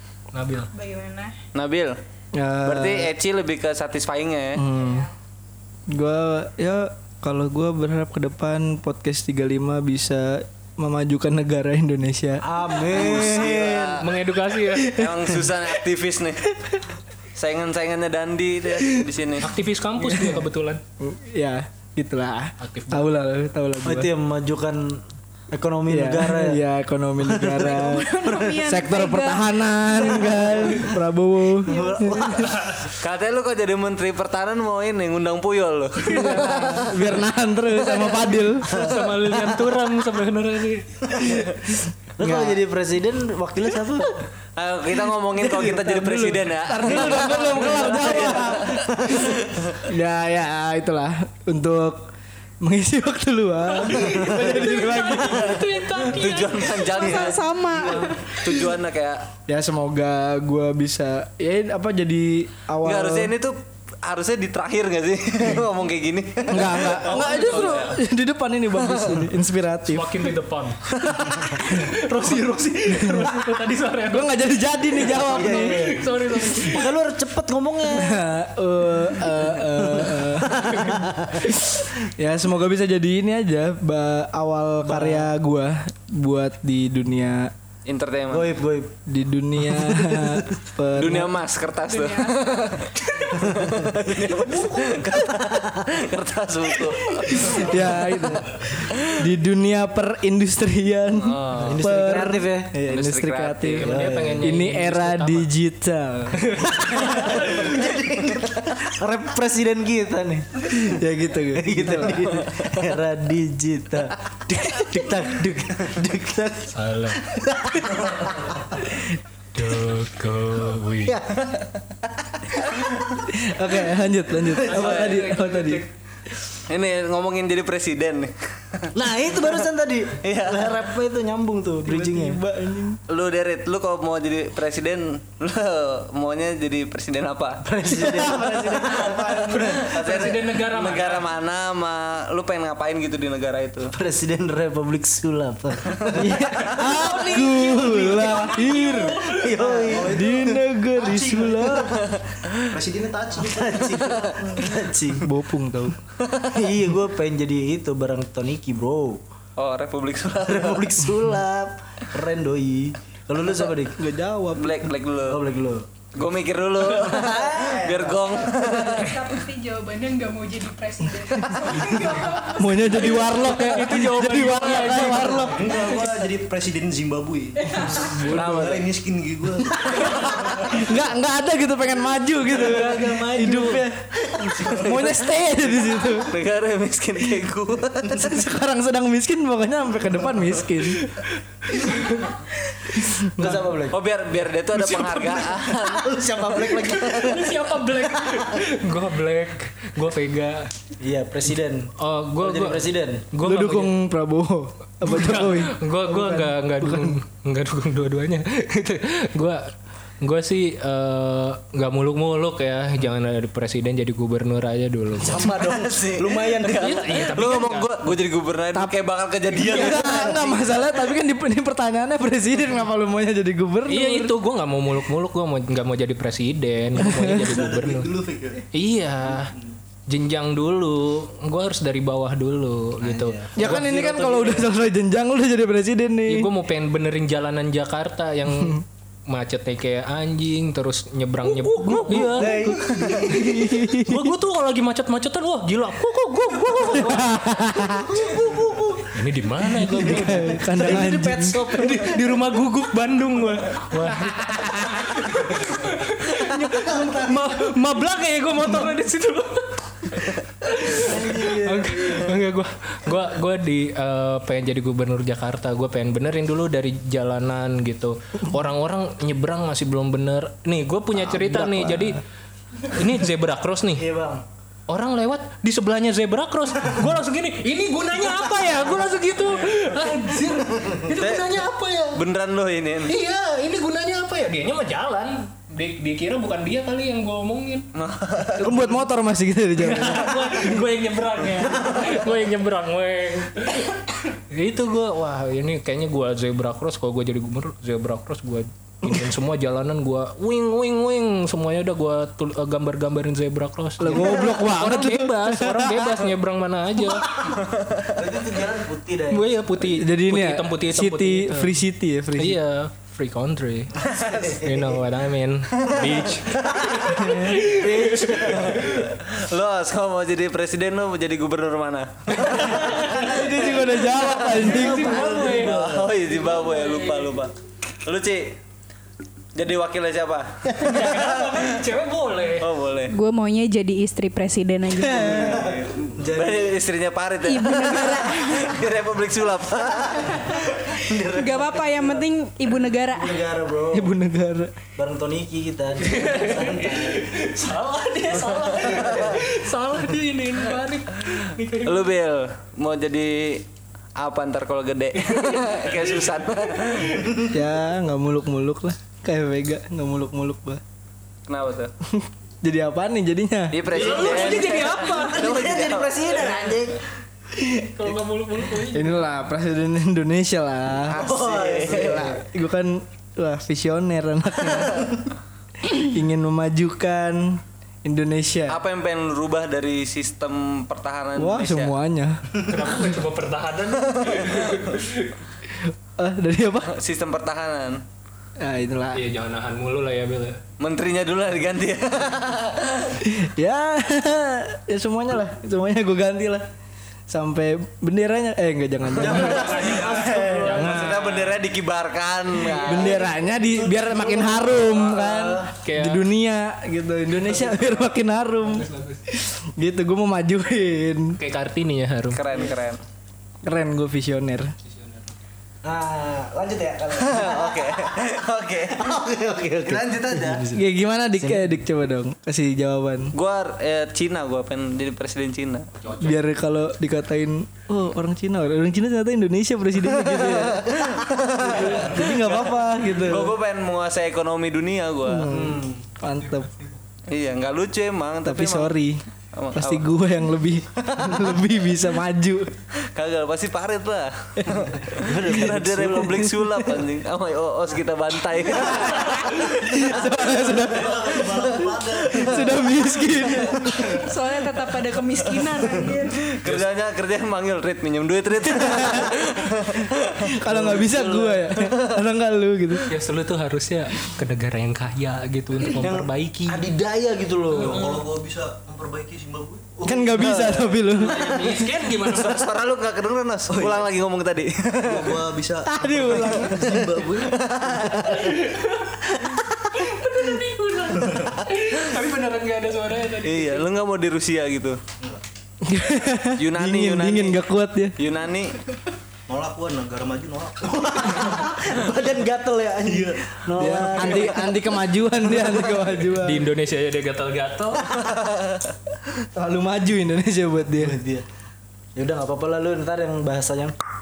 Nabil. Bagaimana Nabil Ya. Berarti Eci lebih ke satisfying ya Hmm. Gua ya kalau gua berharap ke depan podcast 35 bisa memajukan negara Indonesia. Amin. Ah. Mengedukasi ya. Emang susah nih aktivis nih. Saingan-saingannya Dandi deh di sini. Aktivis kampus dia kebetulan. Ya, gitulah. Aktif Tahu lah, tahu lah. Oh, gua. itu yang memajukan ekonomi Iya, negara ya. Iya, ekonomi negara. Perekonomian Sektor Mega. pertahanan kan Prabowo. Katanya lu kok jadi menteri pertahanan mau ini ngundang puyol lu. Biar nahan terus sama Fadil. sama Lilian Turam sebenarnya sih. Lu kalau jadi presiden wakilnya siapa? Ayo kita ngomongin kalau kita jadi presiden ya. belum kelar Ya ya itulah untuk mengisi waktu luang. Jadi lagi. Itu yang tadi. Tujuan panjangnya. sama. Tujuannya kayak Ya semoga gue bisa ya apa jadi awal. nggak harusnya ini tuh harusnya di terakhir gak sih ngomong kayak gini. Iya. Enggak, enggak. Enggak justru di depan ini bagus ini, inspiratif. Makin di depan. Rosi, Rosi. Itu tadi sore. Gue nggak jadi-jadi nih jawab nih. Sorry, sorry. Makanya lu harus cepet ngomongnya. Eh, eh, eh, eh. ya semoga bisa jadi ini aja ba- awal karya gua buat di dunia Entertainment. Goib, goib. di dunia per- Dunia emas kertas tuh. Dunia emas. kertas, kertas buku. ya itu di dunia perindustrian Industri kreatif ya. Iya, industri Industri kreatif. kreatif. Iya, Emang dia pengennya Ini industri era utama. digital. Rep presiden kita nih. ya gitu gitu. Era digital. Dik dik tak dik dik tak. Salah. Jokowi. Iya. Oke, lanjut lanjut. Apa tadi? Apa tadi? Ini ngomongin jadi presiden nih. Nah, itu barusan tadi. Iya, repnya itu nyambung tuh bridgingnya. Lu Derit, lu kalau mau jadi presiden, lu maunya jadi presiden apa? Presiden. Presiden negara mana? negara mana sama lu pengen ngapain gitu di negara itu? Presiden Republik Iya. Sulap. Aku lahir Oh, di negeri sulap. Presidennya touch. Cacing. Bopung tau. iya gue pengen jadi itu barang Toniki bro Oh, Republik Sulawesi. Republik Sulap keren doi kalau lu siapa dik gak jawab Black, black oh dulu. black lu Gue mikir dulu. Biar gong. Tapi jawabannya nggak mau jadi presiden. Maunya jadi warlock ya. Itu jawaban jadi warlock. ya, warlock. Enggak, gua jadi presiden Zimbabwe. Kenapa? Ini skin gigi gua. Enggak enggak ada gitu pengen maju gitu. Hidupnya. Maunya stay aja di situ. Negara yang miskin kayak gue. Sekarang sedang miskin pokoknya sampai ke depan miskin. lu siapa black Oh, biar biar dia tuh ada penghargaan. Oh, lu siapa black lagi Siapa Black? gue Black, gue Vega. iya presiden Oh, gue Mau jadi presiden Gue Lu dukung Prabowo apa Jokowi? gue gue nggak nggak dukung nggak dukung dua-duanya gue gue sih eh, nggak muluk-muluk ya jangan ada presiden jadi gubernur aja dulu sama dong lumayan Iya, kan lu ngomong gue, gue jadi gubernur kayak bakal kejadian. Enggak, enggak masalah tapi kan di, ini pertanyaannya presiden kenapa lu maunya jadi gubernur? iya itu gue nggak mau muluk-muluk gue mau nggak mau jadi presiden gue mau jadi gubernur Dulu pikir. iya jenjang dulu gue harus dari bawah dulu gitu Ah, Ya kan ini kan kalau udah selesai jenjang lu udah jadi presiden iya. gue nih. Ya, mau pengen benerin jalanan Jakarta yang macetnya kayak anjing terus nyebrang nyebrang iya gua gua tuh kalau lagi macet-macetan wah gila Gua- gua- gua- gua- gua- gua. ini di mana gua Kandang anjing. shop di, di rumah guguk Bandung gua wah ma mablak ya gua motornya di situ Enggak, enggak gue gua gua di eh, pengen jadi gubernur Jakarta gue pengen benerin dulu dari jalanan gitu orang-orang nyebrang masih belum bener nih gue punya cerita nih jadi ini zebra cross nih iya bang orang lewat di sebelahnya zebra cross gue langsung gini ini gunanya apa ya gue langsung gitu anjir itu gunanya apa ya Beneran lo ini. iya ini gunanya apa ya dianya mah jalan Di- dikira bukan dia kali yang gue omongin Lu buat motor masih gitu di jalan. gue yang nyebrang ya gue yang nyebrang weh itu gue wah ini kayaknya gue zebra cross kalau gue jadi gubernur zebra cross gue Iniin semua jalanan gua wing wing wing semuanya udah gua tul- eh, gambar-gambarin zebra cross. Lah goblok Orang bebas, orang bebas nyebrang mana aja. Berarti itu jalan putih dah. Gue ya putih. Jadi ini putih ya, hitam putih hitam city putih. hitam. free city ya free. Iya, free country. you know what I mean? Beach. Lo kalau mau jadi presiden lo mau jadi gubernur mana? Iya, Ini juga udah jawab anjing. Oh iya Zimbabwe lupa lupa. Lu Ci jadi wakilnya siapa? Cewek boleh. Oh boleh. Gue maunya jadi istri presiden aja. Berarti istrinya Parit ya? Ibu negara. Di Republik Sulap. Iya. Gak apa-apa yang penting ibu negara. Negara bro. Ibu negara. Bareng Toniki kita. Salah dia, salah. salah dia ini balik. Lu Bill mau jadi apa ntar kalau gede? Kayak Susan. Ya nggak muluk-muluk lah. Kayak Vega nggak muluk-muluk bah. Kenapa tuh? Jadi apaan nih Iya, jadinya? Dia presiden. Jadi apa? Lu mau jadi apa? presiden anjing. Kalau nggak muluk-muluk gua Inilah presiden Indonesia lah. Asik. Gue kan wah visioner anaknya. Ingin memajukan Indonesia. Apa yang pengen lu rubah dari sistem pertahanan Wah Indonesia? semuanya. Kenapa gak coba pertahanan? Eh dari apa? Sistem pertahanan. Nah itulah. Iya jangan nahan mulu lah ya Bel. ya. Menterinya dulu lah diganti ya. ya ya semuanya lah semuanya gue ganti lah sampai benderanya eh enggak jangan jangan Maksudnya bendera dikibarkan. Iya. benderanya di biar makin harum kan Kayak- di dunia gitu Indonesia biar makin harum gitu gue mau majuin Kayak Kartini ya Harum. Keren keren. keren gue visioner Nah, lanjut ya kalau. Oke oke. Lanjut aja. ya gimana dik eh, dik coba dong kasih jawaban Gua eh, Cina gua pengen jadi presiden Cina. biar kalau dikatain oh orang Cina orang Cina ternyata Indonesia presidennya gitu ya jadi nggak apa-apa gitu Gua gua pengen menguasai ekonomi dunia Hmm. gua. mantep Iya nggak lucu emang tapi, tapi emang- sorry Emang- pasti gue yang lebih lebih bisa maju Kagak pasti parit lah. Iya, Karena dia Republik Sulap anjing. Sama OOS kita bantai. sudah miskin Soalnya tetap ada kemiskinan. anjir. kerjanya kerjanya manggil Rit minjem duit Rit. kalau nggak bisa gue ya kalau nggak lu gitu Ya selalu tuh harusnya ke negara yang kaya gitu untuk memperbaiki. Adidaya gitu loh. Kalau gua bisa memperbaiki Zimbabwe, kan nggak bisa tapi lu Miskin kan? gimana? Suara, suara lu gak kedengeran Nos. Ulang lagi ngomong tadi. kalau gua bisa tadi ulang Zimbabwe, Tapi beneran gak ada suaranya tadi. iya, lu gak mau di Rusia gitu. Yunani, dingin Yunani. dingin nggak kuat ya Yunani nolak gua negara maju nolak. Badan gatel ya anjir. dia Ya, anti anti kemajuan dia anti kemajuan Di Indonesia aja dia gatal-gatal. terlalu maju Indonesia buat dia Dia. Ya udah enggak apa-apa lah lu ntar yang bahasanya